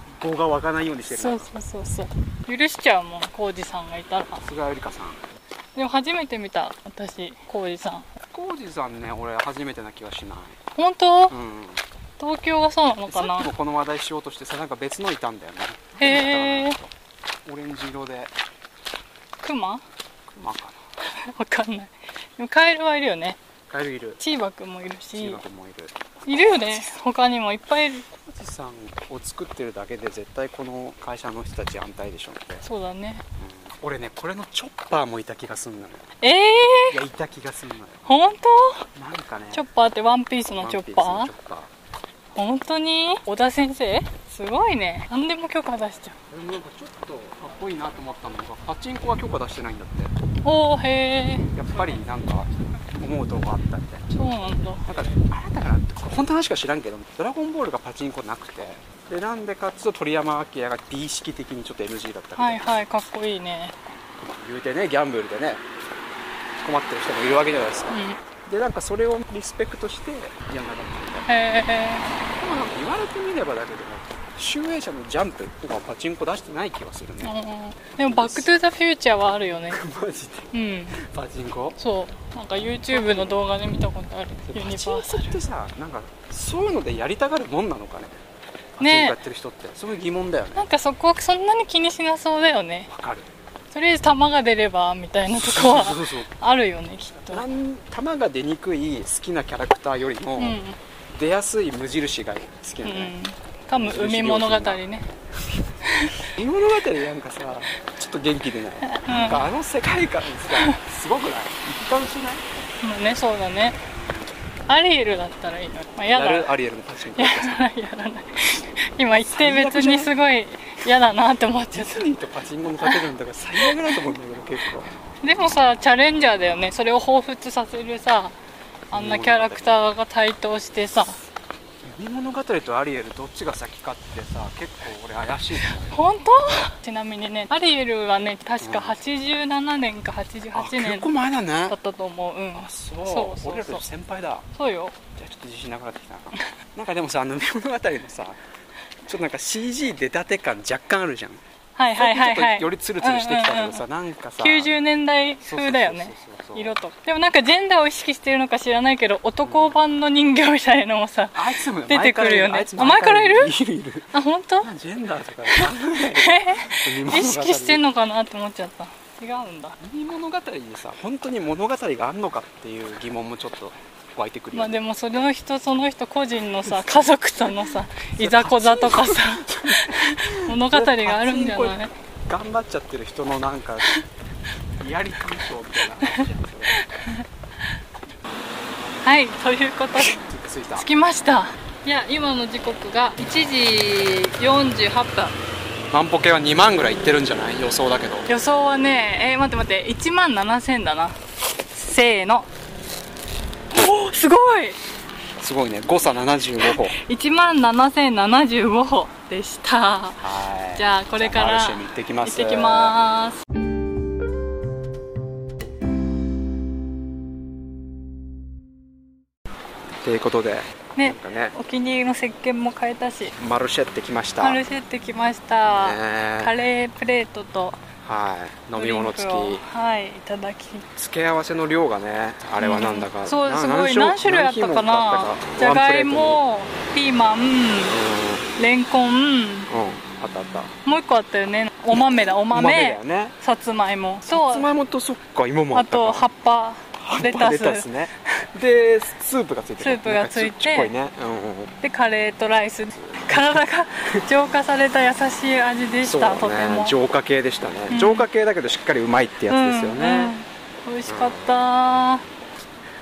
棒が湧かないようにしてるそなうそうそうそう許しちゃうもん浩二さんがいたら菅谷由香さんでも初めて見た私浩二さん浩二さんね俺初めてな気はしない本当うん東京がそうなのかさっなきもこの話題しようとしてさなんか別のいたんだよねへえオレンジ色でクマわ熊かなかんないでもカエルはいるよねカエルいるチーバくんもいるチーしバくんもいるいるよね他にもいっぱいいる浩二さんを作ってるだけで絶対この会社の人たち安泰でしょうね、そうだねうん俺ねこれのチョッパーもいた気がすんのよええいやいた気がすんのよー、本なんかね当チョッパーってワンピースのチョッパワーンピースのチョッパー本当に小田先生すごいね何でも許可出しちゃでもなんかちょっとかっこいいなと思ったのがパチンコは許可出してないんだってうおおへえやっぱりなんか思うとこがあったみたいなそうなんだなんかあれだから本当の話か知らんけど「ドラゴンボール」がパチンコなくてでなんでかっつうと鳥山明が美意識的にちょっと NG だったみたはいいなはいかっこいいね言うてねギャンブルでね困ってる人もいるわけじゃないですうかんでなんかそれをリスペクトしてやんなかったみたいへえなでもなんか言われてみればだけど集英社のジャンプとかはパチンコ出してない気がするねでも「バック・トゥ・ザ・フューチャー」はあるよねマジでうんパチンコそうなんか YouTube の動画で見たことあるユニバパーチンコサルってさなんかそういうのでやりたがるもんなのかねパチンコねやってる人ってすごい疑問だよねなんかそこそんなに気にしなそうだよねわかるとりあえず球が出ればみたいなとこ はそうそうそうあるよねきっとな、ん球が出にくい好きなキャラクターよりも、うん出やすい無印が好きうなんだね、ん、かむ海物語ねい物語なんかさちょっと元気出ない、なんかあの世界観さすごくない一貫しないまあねそうだねアリエルだったらいいのにまあ、ややだるアリエルのパチンコやらない やらない今言って別にすごい嫌だなって思っちゃっディとパチンコのかけるんだから最悪だと思うんだけど結構たでもさチャレンジャーだよねそれを彷彿させるさあんなキャラクターが台頭してさ海物語とアリエルどっちが先かってさ結構俺怪しいと思う本当ちなみにねアリエルはね確か87年かあ88結年構前だねだったと思ううんあそうそうそうそう俺らの先輩だそうよじゃあちょっと自信なくなってきたななんかでもさあの海物語のさちょっとなんか CG 出たて感若干あるじゃんはいはいはいちょはっいとよりツルツルしてきたけどさ、うんうんうんなんかさ90年代風だよそねうそうそうそう色とでもなんかジェンダーを意識してるのか知らないけど男版の人形みたいのもさあいつも出てくるよね前からいあいつあ前からいるいるいるあ本当ジェンダーとか 意識してんののかなって思っちゃった違うんだ海物語にさ本当に物語があんのかっていう疑問もちょっと湧いてくるよまあね、でもその人その人個人のさ家族とのさいざこざとか さ物語があるんじゃパチなンいコ頑張っちゃってる人のなんかリアリティショーみたいな話なんですよねはいということでついた着きましたいや今の時刻が1時48分万歩計は2万ぐらいいってるんじゃない予想だけど予想はねえー、待って待って1万7000だなせーのおーすごいすごいね誤差75個1万7075歩でしたはいじゃあこれかじゃあマらルシェに行ってきます行ってきますということでなんねかねお気に入りの石鹸も買えたしマルシェってきましたマルシェってきました、ねカレープレートとはい、飲ドみリンクを物付きはいいただき付け合わせの量がねあれはなんだか、うんそうなすご種い何種類あったかな何品目じあゃったかがいもピーマンワンレンコプレートにンうん、うん、あったあったもう一個あったよねお豆だお豆だよねさつまいもさとつまいもとそっか芋もああったかと葉っぱレタレスタス ねでスープがついてるスープがつないてんかちっちゃいね、うんうんうん、でカレーとライス体が 浄化された優しい味でそしうだた、とてもね浄化系でしたね、うん浄化系だけどしっかりうまいってやつですよね、うんうん美味しかった、